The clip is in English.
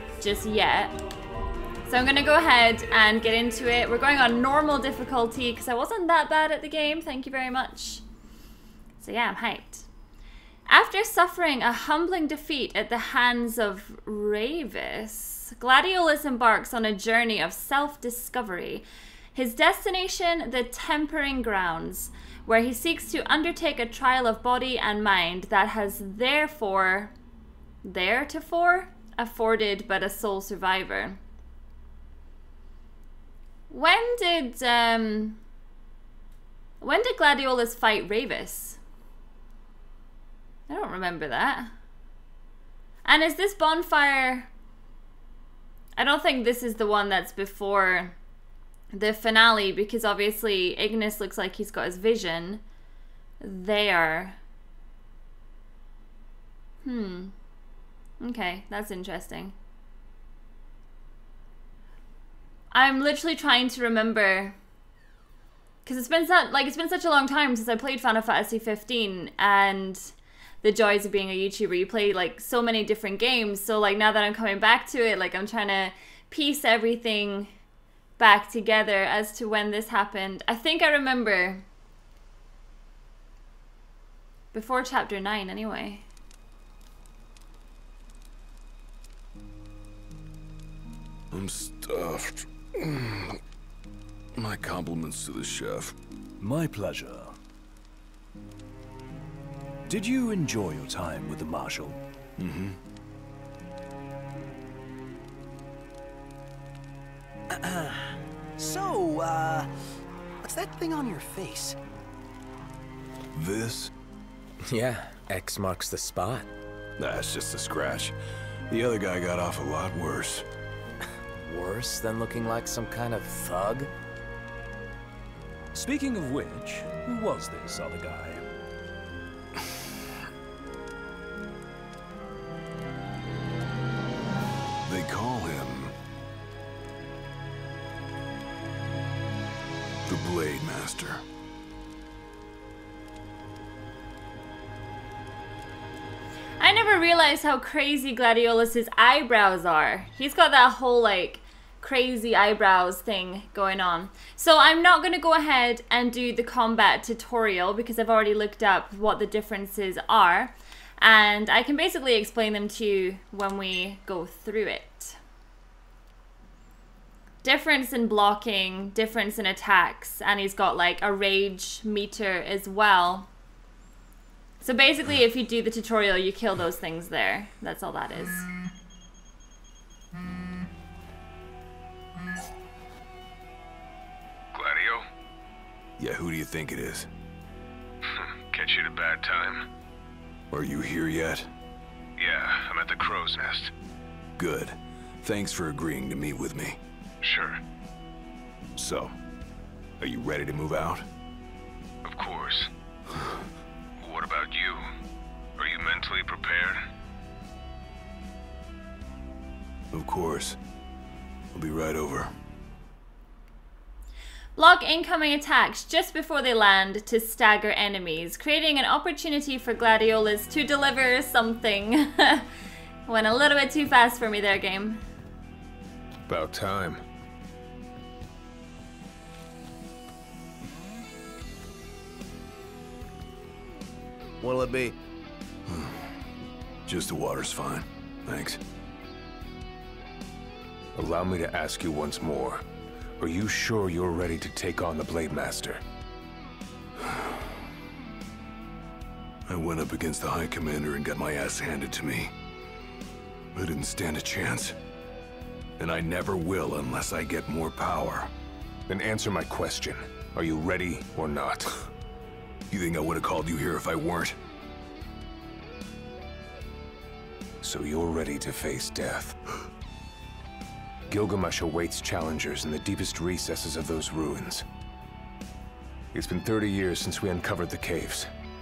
just yet. So I'm gonna go ahead and get into it. We're going on normal difficulty because I wasn't that bad at the game. Thank you very much. So yeah, I'm hyped. After suffering a humbling defeat at the hands of Ravus, Gladiolus embarks on a journey of self discovery. His destination, the Tempering Grounds, where he seeks to undertake a trial of body and mind that has therefore, theretofore, afforded but a sole survivor. When did, um, when did Gladiolus fight Ravus? I don't remember that. And is this bonfire... I don't think this is the one that's before the finale because obviously Ignis looks like he's got his vision there. Hmm. Okay, that's interesting. I'm literally trying to remember because it's been such like it's been such a long time since I played Final Fantasy 15 and the joys of being a YouTuber. You play like so many different games. So like now that I'm coming back to it, like I'm trying to piece everything back together as to when this happened. I think I remember before chapter 9 anyway. I'm stuffed. Mm. My compliments to the chef. My pleasure. Did you enjoy your time with the Marshal? Mm-hmm. so, uh, what's that thing on your face? This? Yeah, X marks the spot. That's just a scratch. The other guy got off a lot worse. Worse than looking like some kind of thug? Speaking of which, who was this other guy? Never realized how crazy Gladiolus's eyebrows are. He's got that whole like crazy eyebrows thing going on. So I'm not going to go ahead and do the combat tutorial because I've already looked up what the differences are and I can basically explain them to you when we go through it. Difference in blocking, difference in attacks, and he's got like a rage meter as well. So basically if you do the tutorial, you kill those things there. That's all that is. Gladio? Yeah, who do you think it is? Catch you at a bad time? Are you here yet? Yeah, I'm at the crow's nest. Good. Thanks for agreeing to meet with me. Sure. So, are you ready to move out? Of course. what about you? Are you mentally prepared? Of course. I'll be right over. Block incoming attacks just before they land to stagger enemies, creating an opportunity for Gladiolus to deliver something. Went a little bit too fast for me there, game. About time. What'll it be? Hmm. Just the water's fine. Thanks. Allow me to ask you once more. Are you sure you're ready to take on the Blade Master? I went up against the High Commander and got my ass handed to me. I didn't stand a chance. And I never will unless I get more power. Then answer my question. Are you ready or not? You think I would have called you here if I weren't? So you're ready to face death. Gilgamesh awaits challengers in the deepest recesses of those ruins. It's been 30 years since we uncovered the caves.